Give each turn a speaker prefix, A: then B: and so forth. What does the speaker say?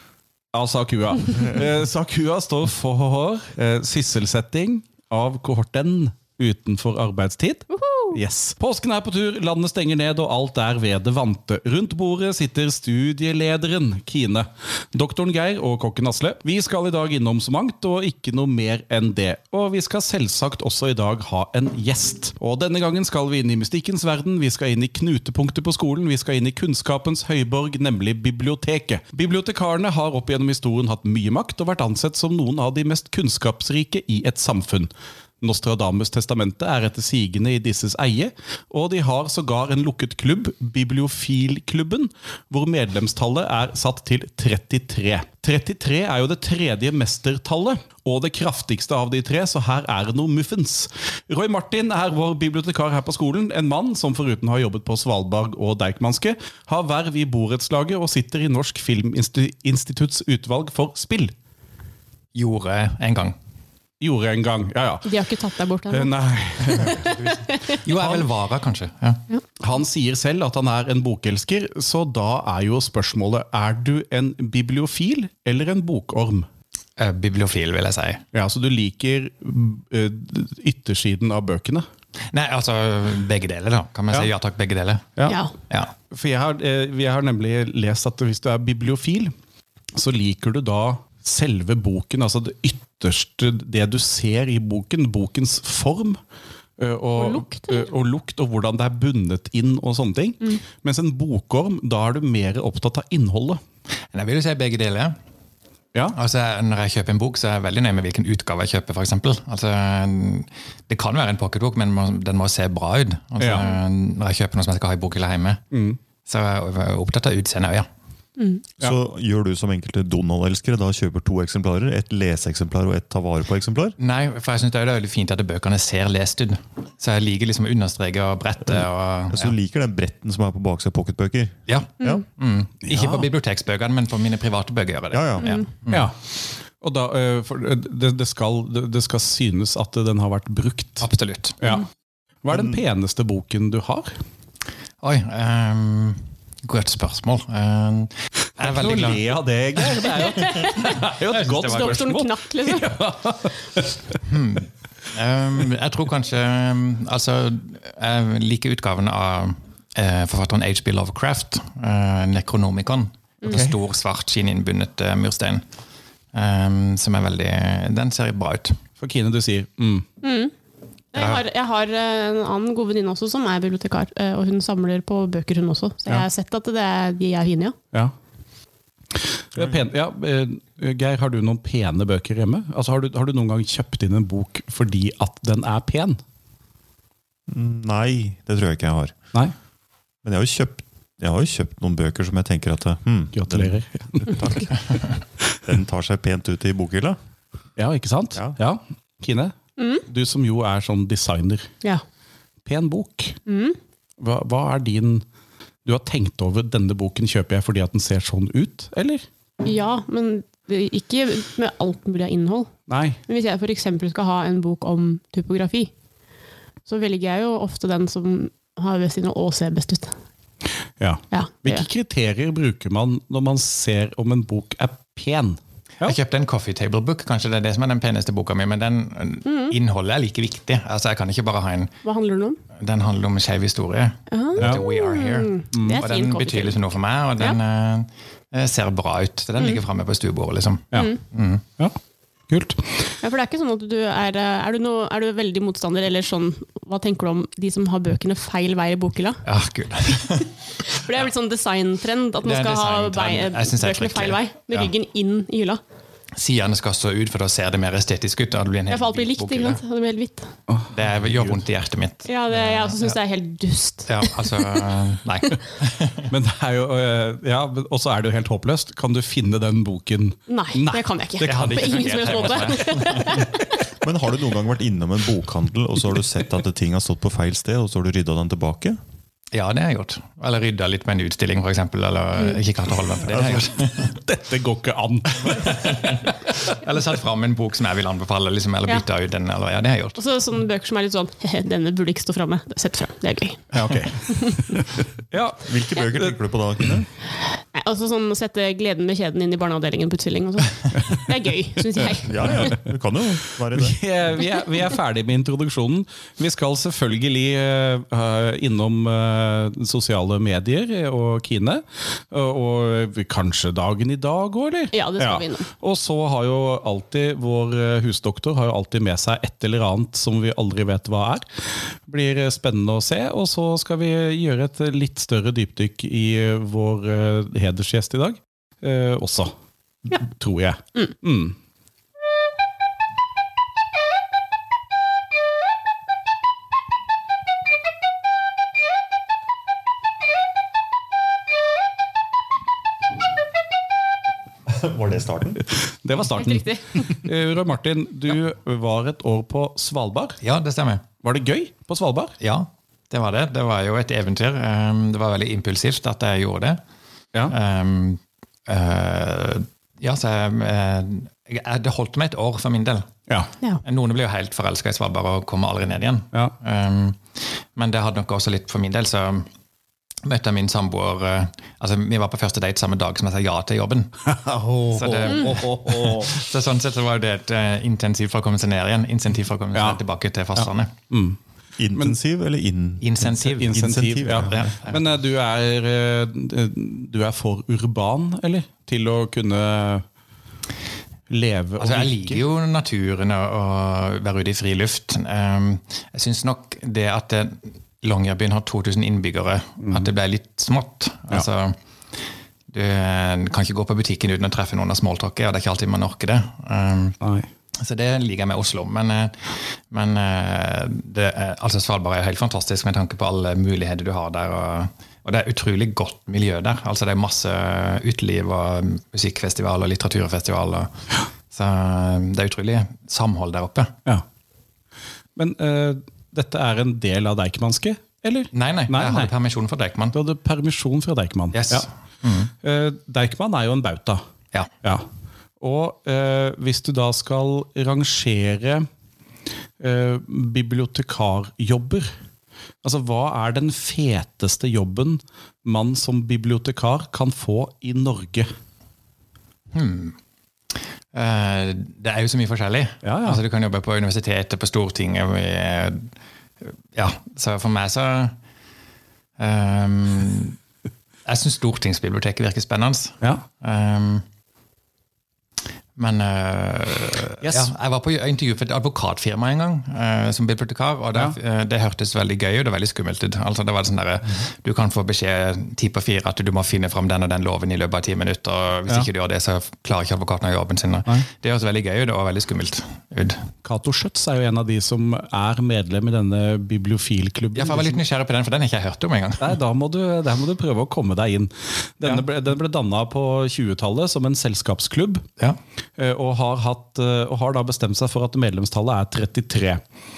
A: av Sakua. Eh, Sakua står for eh, sysselsetting av kohorten utenfor arbeidstid. Yes. Påsken er på tur, landet stenger ned, og alt er ved det vante. Rundt bordet sitter studielederen, Kine, doktoren Geir og kokken Asle. Vi skal i dag innom så mangt, og ikke noe mer enn det. Og vi skal selvsagt også i dag ha en gjest. Og denne gangen skal vi inn i mystikkens verden, vi skal inn i knutepunktet på skolen, vi skal inn i kunnskapens høyborg, nemlig biblioteket. Bibliotekarene har opp gjennom historien hatt mye makt, og vært ansett som noen av de mest kunnskapsrike i et samfunn. Nostradamus' testamente er etter sigende i disses eie, og de har sågar en lukket klubb, Bibliofilklubben, hvor medlemstallet er satt til 33. 33 er jo det tredje mestertallet, og det kraftigste av de tre, så her er det noe muffens. Roy Martin er vår bibliotekar her på skolen, en mann som foruten å ha jobbet på Svalbard og Deichmanske, har verv i borettslaget og sitter i Norsk Filminstitutts utvalg for spill.
B: Gjorde en gang.
A: Gjorde en gang, ja ja.
C: De har ikke tatt deg bort
A: Eh,
C: ennå.
A: Nei.
B: Jo, jeg vel vara, kanskje. Ja.
A: Han sier selv at han er en bokelsker, så da er jo spørsmålet er du en bibliofil eller en bokorm?
B: Eh, Bibliofil, vil jeg si.
A: Ja, Så du liker mm, eh, yttersiden av bøkene?
B: Nei, altså begge deler, da. Kan vi si
A: Ja.
B: ja takk, begge deler?
C: Ja.
B: Ja.
A: For jeg har, eh, jeg har nemlig lest at hvis du er bibliofil, så liker du da selve boken, altså det ytterste, det du ser i boken, bokens form. eh,
C: Og lukt, Mm.
A: eh, og lukt, og hvordan det er bundet inn og sånne ting. Mens en bokorm, da er du mer opptatt av innholdet.
B: Men jeg vil jo si begge deler.
A: Ja,
B: Altså, Når jeg kjøper en bok, så er jeg veldig nøye med hvilken utgave jeg kjøper. For eksempel. altså, det kan være en pocketbok, men må, den må se bra ut. Altså,
A: Ja.
B: Når jeg kjøper noe som jeg skal ha i bokhylla hjemme.
A: Mm.
B: Så jeg er opptatt av utseendet òg, ja.
D: Så gjør du som enkelte Donald-elskere, da kjøper to eksemplarer. Et leseeksemplar og et ta vare på-eksemplar.
B: Nei, for jeg synes det er veldig fint at bøkene ser lest ut. Så jeg liker liksom å understreke og brette.
D: Så
B: Og,
D: Altså, du liker den bretten som er på baksida av pocketbøker?
B: ja.
D: Ja.
B: Mm. Ikke på biblioteksbøkene, men på mine private bøker. gjør jeg det.
D: Ja,
A: Mm.
D: ja.
A: Ja. Og da, eh, for det, det, skal, det, det skal synes at den har vært brukt.
B: Absolutt.
A: Ja. Hva er den peneste boken du har?
B: Oi, ehm, godt spørsmål. Ehm, jeg er veldig glad.
A: av det, Geir. Det er jo, det er jo et godt
B: det var et
C: Doktoren
A: spørsmål.
C: knakk, liksom.
B: Ehm, jeg tror kanskje ehm, Altså, jeg liker utgaven av eh, forfatteren H.B. Lovecraft, eh, 'Necronomicon'. En stor, svart, skinninnbundet eh, murstein. Ehm, som er veldig Den ser bra ut.
A: For Kine, du sier mm.
C: Jeg har, jeg har eh, en annen god venninne også som er bibliotekar, eh, og hun samler på bøker, hun også. Så jeg
A: Ja.
C: har sett at det er, de er fine, ja.
A: Ja. Det er pen, ja. eh, Geir, har du noen pene bøker hjemme? Altså, har, du, har du noen gang kjøpt inn en bok fordi at den er pen?
D: Mm, Nei, det tror jeg ikke jeg har.
A: Nei?
D: Men jeg har jo kjøpt, jeg har jo kjøpt noen bøker som jeg tenker at hmm, den,
A: Gratulerer.
D: den tar seg pent ut i bokhylla.
A: Ja, ikke sant?
D: Ja.
A: Kine, du som jo er sånn designer.
C: ja.
A: pen bok. Hva, hva er din Du har tenkt over denne boken kjøper jeg fordi at den ser sånn ut, eller?
C: Ja, men det, ikke med alt mulig av innhold.
A: Nei.
C: Men hvis jeg f.eks. skal ha en bok om typografi, så velger jeg jo ofte den som har best innhold og ser best ut.
A: Ja.
C: Ja, det
A: Hvilke
C: gjør jeg.
A: kriterier bruker man når man ser om en bok er pen? Ja.
B: Jeg kjøpte en coffee table book, kanskje det er det som er den peneste boka mi, men den innholdet er like viktig. Altså, jeg kan ikke bare ha en,
C: Hva handler den om?
B: Den handler om skeiv historie. Den heter We Are Here.
C: Ah. Mm. Det er
B: Og
C: fin
B: den
C: coffee
B: betyr liksom noe for meg, og den eh, ser bra ut.
C: Mm.
B: Så den ligger framme på stuebordet, liksom.
A: Ja. Mm. ja. Kult.
C: Ja, for det er ikke sånn at du er eh, Er du, noe, er du veldig motstander, eller sånn Hva tenker du om de som har bøkene feil vei i bokhylla?
B: Ja, gud.
C: For det er jo litt sånn designtrend at man
B: Det er
C: skal ha
B: designtrend.
C: vei,
B: Jeg synes det er
C: bøkene feil vei.
B: fryktelig.
C: Med
B: Ja.
C: ryggen inn i hylla.
B: Sidene skal stå ut, for da ser det mer estetisk ut. og Det blir en
C: Jeg
B: helt
C: får alt blir
B: hvit
C: likt,
B: bok i
C: ikke sant? Det blir helt hvitt.
B: det. Det gjør vondt i hjertet mitt.
C: Ja, det, jeg også syns det er helt dust.
B: Ja, altså eh, Nei.
A: Men det er jo øh, Ja, men- og så er det jo helt håpløst. Kan du finne den boken?
C: Nei, det kan jeg ikke.
A: Det kan
C: På
A: ikke.
C: ingen som helst
B: fungert
C: måte.
B: hjemme hos meg.
D: Men har du noen gang vært innom en bokhandel og så har du sett at ting har stått på feil sted, og så har du rydda den tilbake?
B: Ja, det har jeg gjort. Eller rydda litt på en utstilling, f.eks. Eller
C: Mm.
B: ikke klart å holde meg på det. det har jeg gjort.
A: Dette går ikke an!
B: Eller satt fram en bok som jeg vil anbefale, liksom, eller
C: Ja.
B: bytta ut den. Eller, ja, det har jeg gjort.
C: Og så sånne bøker som er litt sånn «Hehe, Denne burde ikke stå framme. Sett fram. Det er gøy.
A: Ja, ok. ja,
D: Hvilke bøker tenker du på da, Kine?
C: Nei, altså sånn å sette gleden med kjeden inn i barneavdelingen på utstilling og sånn. Det er gøy, syns jeg.
D: Ja, ja, du kan jo være det.
A: vi er, vi er- vi er ferdig med introduksjonen. Vi skal selvfølgelig eh, eh, innom eh, sosiale medier eh, og Kine. Eh, Og, og kanskje dagen i dag òg, eller?
C: Ja, det skal vi innom.
A: Og så har jo alltid vår eh, husdoktor har jo alltid med seg et eller annet som vi aldri vet hva er. Blir eh, spennende å se. Og så skal vi gjøre et eh, litt større dypdykk i eh, vår eh, hedersgjest i dag eh, også.
C: Ja.
A: Tror jeg. Mm.
D: Var det starten?
A: Det var
C: Helt
A: starten.
C: riktig.
A: Eh, Roy Martin, du var et år på Svalbard.
B: Ja, det stemmer.
A: Var det gøy på Svalbard?
B: Ja, det var det. Det var jo et eventyr. Um, Det var veldig impulsivt at jeg gjorde det.
A: Ja.
B: Um, eh, ja, så jeg, eh, jeg, det holdt meg et år for min del.
A: Ja.
C: Ja.
B: Noen ble jo helt forelska i Svalbard og kom aldri ned igjen.
A: Ja.
B: Um, men det hadde nok også litt for min del, så møtte jeg min samboer eh, altså Vi var på første date samme dag som jeg sa ja til jobben. Så det- Så sånn sett så var jo det et eh, intensiv for å komme seg ned igjen. Insentiv for å komme seg
A: Ja.
B: tilbake til fastlandet.
D: Intensiv eller inn?
B: Insentiv.
A: Insentiv,
D: Insentiv,
A: ja.
B: ja.
A: Men eh, du er, eh, du er for urban, eller? Til å kunne leve og
B: Altså, jeg
A: virke?
B: liker jo naturen og og være ute i friluft. Um, jeg syns nok det at det- Longyearbyen har 2000 innbyggere,
A: Mm.
B: at det ble litt smått. Altså, du eh, kan ikke gå på butikken uten å treffe noen av smalltalket, og det er ikke alltid man orker det. Um,
A: Nei.
B: så det liker jeg med Oslo. Men, eh, men eh, det, er- altså Svalbard er jo helt fantastisk med tanke på alle muligheter du har der. Og, og det er utrolig godt miljø der. Altså Det er masse uteliv og musikkfestival og litteraturfestival. Og, så eh, det er utrolig samhold der oppe.
A: Ja. Men eh, dette er en del av Deichmanske, eller?
B: Nei, nei,
A: Nei, nei.
B: jeg hadde permisjon fra Deichman.
A: Du hadde permisjon fra Deichman.
B: Yes. Mm.
A: Eh, Deichman er jo en bauta.
B: Ja.
A: Ja. Og eh, hvis du da skal rangere eh, bibliotekarjobber Altså, hva er den feteste jobben man som bibliotekar kan få i Norge?
B: Eh, Det er jo så mye forskjellig.
A: Ja, ja.
B: Altså Du kan jobbe på universitetet, på Stortinget med, Ja, så for meg så ehm, Jeg syns Stortingsbiblioteket virker spennende.
A: Ja.
B: Ehm, men eh,
A: Yes.
B: ja, Jeg var på intervju for et advokatfirma en gang eh, som bibliotekar, og det, eh, det hørtes veldig gøy ut og veldig skummelt ut. Altså det var sånn der, Du kan få beskjed ti på fire at du må finne fram den og den loven i løpet av ti minutter. og Hvis
A: Ja.
B: ikke du gjør det, så klarer ikke advokaten å gjøre jobben sin. Det hørtes veldig gøy ut og veldig skummelt ut.
A: Cato Schjøtz er jo en av de som er medlem i denne bibliofilklubben.
B: Ja, for Jeg var litt nysgjerrig på den, for den har ikke jeg hørt om engang.
A: Nei, da må, du, der må du prøve å komme deg inn. Denne ble, den ble danna på 20-tallet som en selskapsklubb.
B: Ja.
A: eh, Og har, hatt, eh, og har da bestemt seg for at medlemstallet er 33.